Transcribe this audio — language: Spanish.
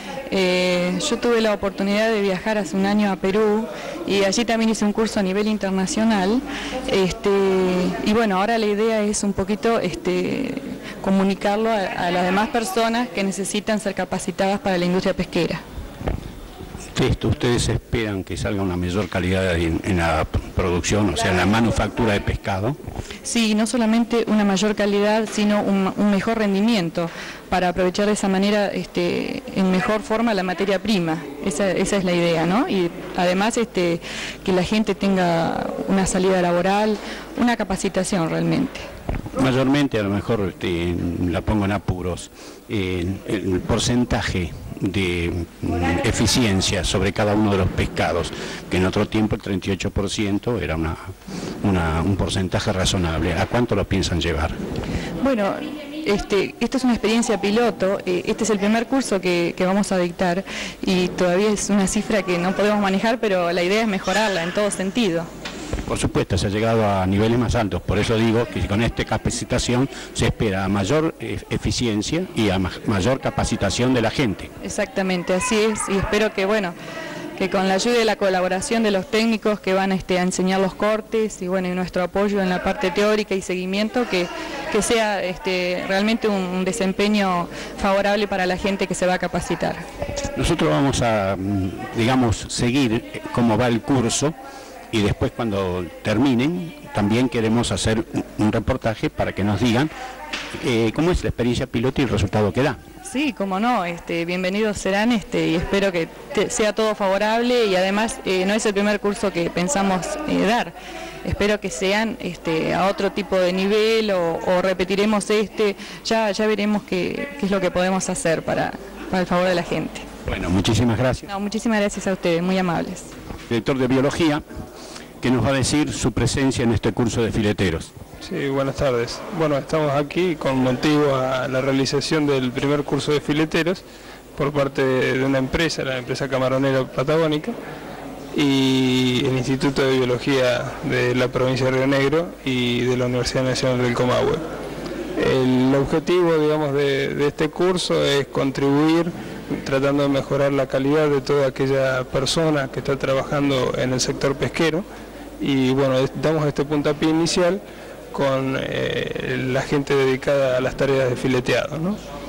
Eh, yo tuve la oportunidad de viajar hace un año a Perú y allí también hice un curso a nivel internacional. Este, y bueno, ahora la idea es un poquito este, comunicarlo a, a las demás personas que necesitan ser capacitadas para la industria pesquera esto, ¿ustedes esperan que salga una mayor calidad en, la producción, o sea, en la manufactura de pescado? Sí, no solamente una mayor calidad, sino un, mejor rendimiento para aprovechar de esa manera este, en mejor forma la materia prima. Esa, esa, es la idea, ¿no? Y además este, que la gente tenga una salida laboral, una capacitación realmente. Mayormente, a lo mejor este, la pongo en apuros, el porcentaje de mm, eficiencia sobre cada uno de los pescados, que en otro tiempo el 38% era una, un porcentaje razonable. ¿A cuánto lo piensan llevar? Bueno, este, esta es una experiencia piloto, eh, este es el primer curso que, que, vamos a dictar y todavía es una cifra que no podemos manejar, pero la idea es mejorarla en todo sentido. Por supuesto, se ha llegado a niveles más altos, por eso digo que con esta capacitación se espera a mayor eh, eficiencia y a mayor capacitación de la gente. Exactamente, así es, y espero que, bueno, que con la ayuda y la colaboración de los técnicos que van este, a enseñar los cortes y bueno y nuestro apoyo en la parte teórica y seguimiento que, que sea este, realmente un, desempeño favorable para la gente que se va a capacitar. Nosotros vamos a, mm, digamos, seguir cómo va el curso y después cuando terminen también queremos hacer un reportaje para que nos digan eh, cómo es la experiencia piloto y el resultado que da. Sí, como no, este, bienvenidos serán este, y espero que sea todo favorable y además eh, no es el primer curso que pensamos eh, dar. Espero que sean este, a otro tipo de nivel o, repetiremos este, ya, ya veremos qué, es lo que podemos hacer para, para el favor de la gente. Bueno, muchísimas gracias. No, muchísimas gracias a ustedes, muy amables. Director de Biología, que nos va a decir su presencia en este curso de fileteros. Sí, buenas tardes. Bueno, estamos aquí con motivo a la realización del primer curso de fileteros por parte de una empresa, la empresa camaronera patagónica, y el Instituto de Biología de la provincia de Río Negro y de la Universidad Nacional del Comahue. El objetivo, digamos, de, de este curso es contribuir tratando de mejorar la calidad de toda aquella persona que está trabajando en el sector pesquero y bueno, damos este puntapié inicial con eh, la gente dedicada a las tareas de fileteado. ¿no?